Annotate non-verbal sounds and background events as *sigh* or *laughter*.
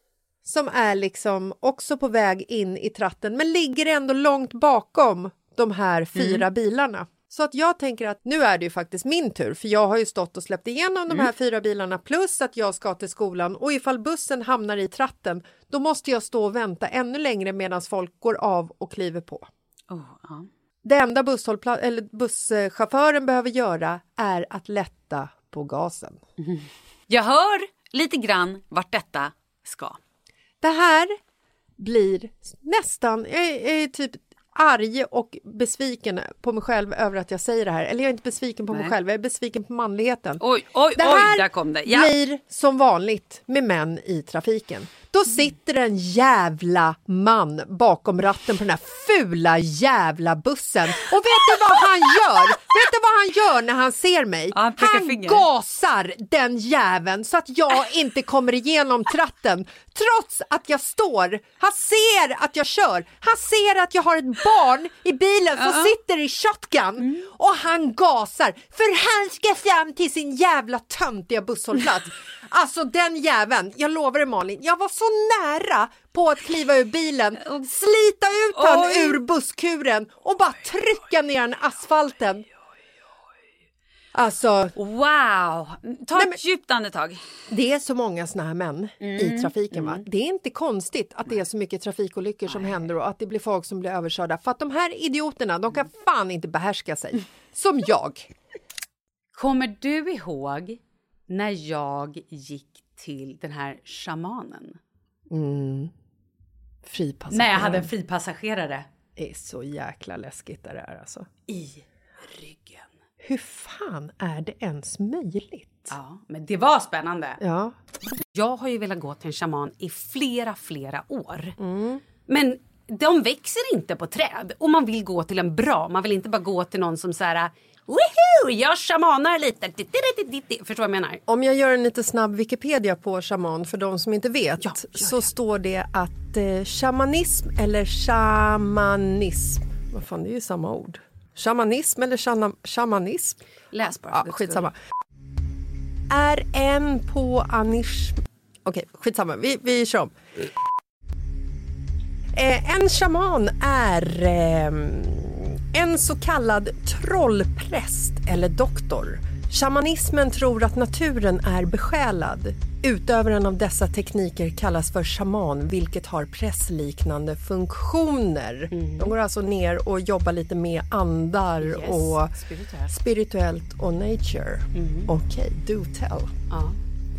som är liksom också på väg in i tratten men ligger ändå långt bakom de här fyra bilarna. Så att jag tänker att nu är det ju faktiskt min tur för jag har ju stått och släppt igenom de här fyra bilarna plus att jag ska till skolan och ifall bussen hamnar i tratten då måste jag stå och vänta ännu längre medan folk går av och kliver på. Oh, ja. Det enda eller busschauffören behöver göra är att lätta på gasen. *laughs* Jag hör lite grann vart detta ska. Det här blir nästan, jag är, jag är typ arg och besviken på mig själv över att jag säger det här. Eller jag är inte besviken på mig Nej. själv, jag är besviken på manligheten. Oj, oj, Det oj, här där kom det. Ja. blir som vanligt med män i trafiken. Då sitter en jävla man bakom ratten på den här fula jävla bussen. Och vet du vad han gör? Vet du vad han gör när han ser mig? Ja, han han gasar den jäveln så att jag inte kommer igenom tratten. Trots att jag står. Han ser att jag kör. Han ser att jag har ett barn i bilen som sitter i shotgun och han gasar för han ska fram till sin jävla töntiga busshållplats. *laughs* Alltså den jäveln, jag lovar dig Malin, jag var så nära på att kliva ur bilen, slita ut han Oj. ur busskuren och bara trycka ner den i asfalten. Alltså, Wow! Ta Nej, ett djupt andetag. det är så många såna här män i trafiken. Va? Det är inte konstigt att det är så mycket trafikolyckor som händer och att det blir folk som blir överkörda. För att de här idioterna, de kan fan inte behärska sig. Som jag. Kommer du ihåg när jag gick till den här shamanen? Fripassagerare. När jag hade en fripassagerare Det är så jäkla läskigt det där alltså. i ryggen. Hur fan är det ens möjligt? Ja, men det var spännande. Ja. Jag har ju velat gå till en shaman i flera, flera år. Men de växer inte på träd. Och man vill gå till en bra. Man vill inte bara gå till någon som så här... Woho! Jag shamanar lite. Förstår vad jag menar? Om jag gör en lite snabb Wikipedia på shaman för de som inte vet Ja, så står det att eh, shamanism eller shamanism, vad fan det är ju samma ord. Shamanism eller shana, shamanism, Läs bara. ja, skitsamma. Är en på anish... Okej, skitsamma, vi, vi kör om. Eh, en shaman är eh, en så kallad trollpräst eller doktor. Shamanismen tror att naturen är besjälad. Utövaren av dessa tekniker kallas för shaman vilket har prästliknande funktioner. De går alltså ner och jobbar lite med andar Yes, och spirituellt. spirituellt och nature. Okej, do tell. Ja.